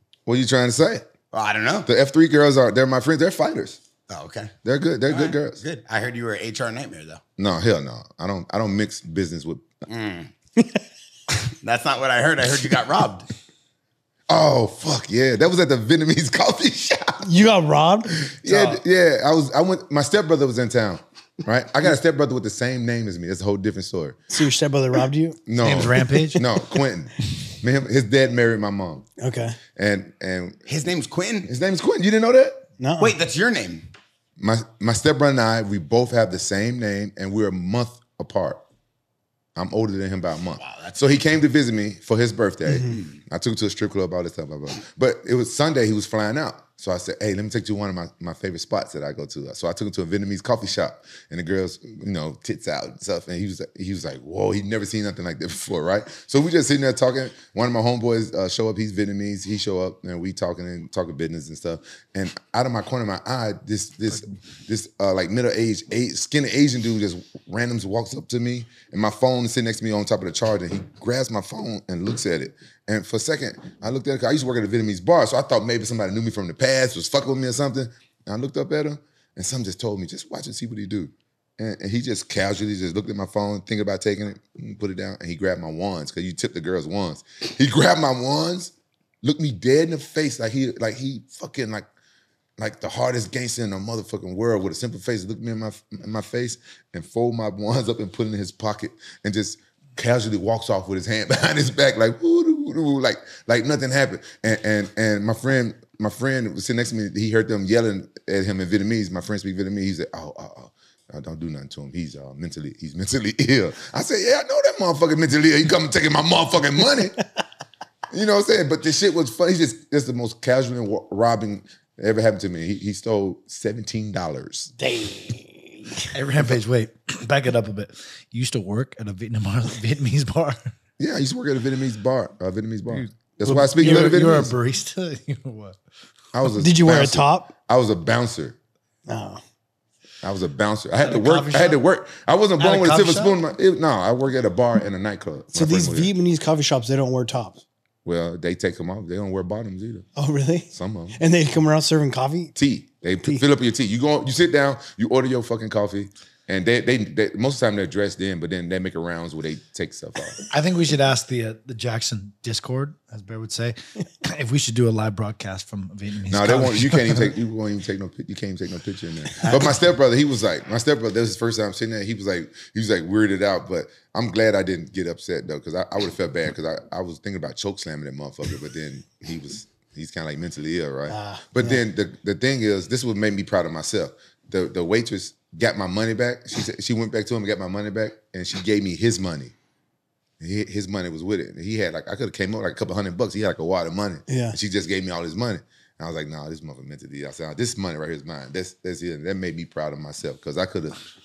What are you trying to say? Well, I don't know. The F three girls are they're my friends. They're fighters. Oh, okay. They're good. They're All good right, girls. Good. I heard you were a HR nightmare though. No, hell no. I don't. I don't mix business with. Mm. That's not what I heard. I heard you got robbed. Oh fuck yeah! That was at the Vietnamese coffee shop. You got robbed? Yeah, yeah. I was. I went. My stepbrother was in town. Right. I got a stepbrother with the same name as me. That's a whole different story. So your stepbrother robbed you? No. Name's Rampage? No, Quentin. Man, his dad married my mom, Okay. and and His name's Quentin. his name is Quentin. You didn't know that? No. Wait, that's your name. My my stepbrother and I, we both have the same name, and we're a month apart. I'm older than him by a month. so he came to visit me for his birthday. Mm-hmm. I took him to a strip club, all this stuff, blah, blah. But it was Sunday, he was flying out. So I said, hey, let me take you to one of my, my favorite spots that I go to. So I took him to a Vietnamese coffee shop and the girls, you know, tits out and stuff. And he was he was like, whoa, he'd never seen nothing like that before, right? So we just sitting there talking. One of my homeboys uh, show up, he's Vietnamese. He show up and we talking and talking business and stuff. And out of my corner of my eye, this this this uh, like middle-aged, skinny Asian dude just randoms walks up to me and my phone is sitting next to me on top of the charger. And he grabs my phone and looks at it. And for a second, I looked at it. I used to work at a Vietnamese bar, so I thought maybe somebody knew me from the past, was fucking with me or something. And I looked up at him, and something just told me, just watch and see what he do. And, and he just casually just looked at my phone, thinking about taking it, mm, put it down, and he grabbed my wands because you tip the girls wands. He grabbed my wands, looked me dead in the face like he like he fucking like like the hardest gangster in the motherfucking world with a simple face, looked me in my in my face and fold my wands up and put it in his pocket and just casually walks off with his hand behind his back, like like like nothing happened. And and and my friend, my friend was sitting next to me. He heard them yelling at him in Vietnamese. My friend speak Vietnamese. He said, "Oh, oh, oh." uh, don't do nothing to him. He's uh, mentally, he's mentally ill. I said, yeah, I know that motherfucker mentally ill. He come taking my motherfucking money. you know what I'm saying? But the shit was funny. He's just, that's the most casual wa- robbing that ever happened to me. He, he stole $17. Hey, Rampage, wait, back it up a bit. You used to work at a Vietnamese Vietnamese bar. Yeah, I used to work at a Vietnamese bar, a Vietnamese bar. That's why I speak a You're, little you're a barista. You know what? I was a Did you wear a top? I was a bouncer. No. I was a bouncer. I had At to work. I had to work. I wasn't At born a with a silver shop? spoon. my- it- no, I work at a bar and a nightclub. So these friend was there. Vietnamese coffee shops, they don't wear tops. Well, they take them off. They don't wear bottoms either. Oh, really? Some of them. And they come around serving coffee? Tea. They p- fill up your tea. You go. You sit down. You order your fucking coffee, and they they, they most of the time they're dressed in, but then they make a rounds where they take stuff off. I think we should ask the uh, the Jaxxon Discord, as Bear would say, if we should do a live broadcast from Vietnamese. No, they won't. You can't even take. You won't even take no. You can't even take no picture in there. But my stepbrother, he was like, my stepbrother. That was his first time I'm sitting there. He was like, he was like weirded out. But I'm glad I didn't get upset though, because I, I would have felt bad because I, I was thinking about choke slamming that motherfucker. But then he was he's kind of like mentally ill, right? but then the the thing is, this would make me proud of myself. The the waitress got my money back. She said she went back to him and got my money back, and she gave me his money. He- His money was with it. And he had like I could have came up like a couple hundred bucks. He had like a wad of money. Yeah. And she just gave me all his money. And I was like, nah, this motherfucker meant to be. I said, "Oh, this money right here is mine. That's that's it. That made me proud of myself because I could have